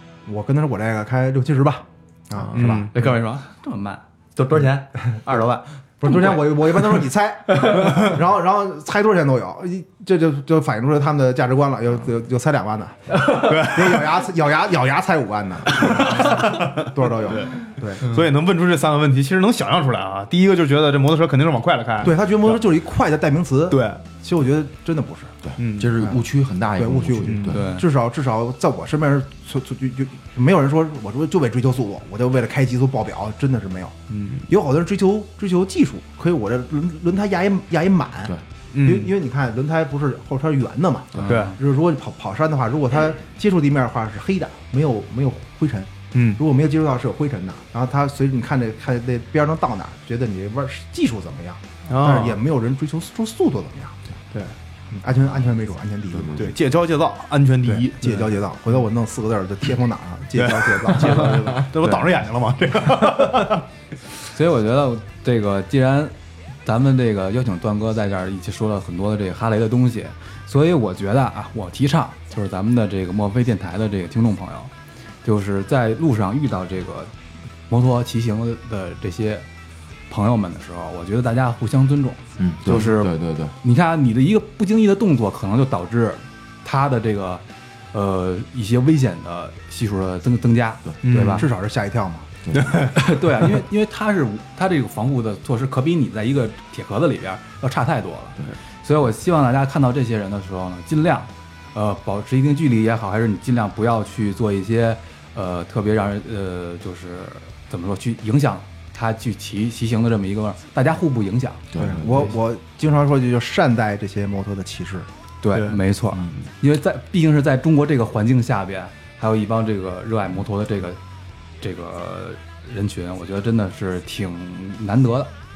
我跟他说我这个开六七十吧，啊，是吧？嗯那哥哎们说这么慢，多多少 钱？二十多万。不是多 少钱？我我一般都说你猜，然后然后猜多少钱都有，一这就就反映出来他们的价值观了。有有有猜两万的，有咬牙咬牙咬牙猜五万的，多少都有。对所以能问出这三个问题，其实能想象出来啊。第一个就觉得这摩托车肯定是往快了开，对，他嗯觉得摩托车就是一快的代名词。，对，其实我觉得真的不是，嗯，这是误区很大一个对误区误区区。嗯对，对至少至少在我身边是就就就就没有人说我说就为追求速度，我就为了开极速报表，真的是没有。嗯有好多人追求追求技术，可以我这轮轮胎压一压一满，对因为嗯因为你看轮胎不是后圈圆的嘛，对，就是如果你跑跑山的话，如果它接触地面的话是黑的，没有没有灰尘；嗯如果没有接触到是有灰尘的。然后它随着你看这看这边儿能到哪儿，觉得你这弯儿技术怎么样，啊但是也没有人追求说速度怎么样。对嗯安全安全为主，安全第一。对，戒骄戒躁，安全第一，戒骄戒躁，回头啊 我弄四个字儿就贴封哪儿上，戒骄戒躁，戒骄戒躁。 这不挡着眼睛了吗？这个所以我觉得这个既然咱们这个邀请段哥在这儿一起说了很多的这个哈雷的东西，所以我觉得啊，我提倡就是咱们的这个墨菲电台的这个听众朋友，就是在路上遇到这个摩托骑行的这些朋友们的时候，我觉得大家互相尊重。嗯，对就是对对对，你看你的一个不经意的动作，可能就导致他的这个呃一些危险的系数的增增加，对嗯吧？至少是吓一跳嘛。 对啊，因为因为它是它这个防护的措施可比你在一个铁壳子里边儿要差太多了。所以我希望大家看到这些人的时候呢，尽量呃保持一定距离也好，还是你尽量不要去做一些呃特别让人呃就是怎么说去影响他去骑骑行的这么一个，大家互不影响。对对啊我我经常说一句，就善待这些摩托的骑士。对，对没错，因为在毕竟是在中国这个环境下边，还有一帮这个热爱摩托的这个这个人群，我觉得真的是挺难得的。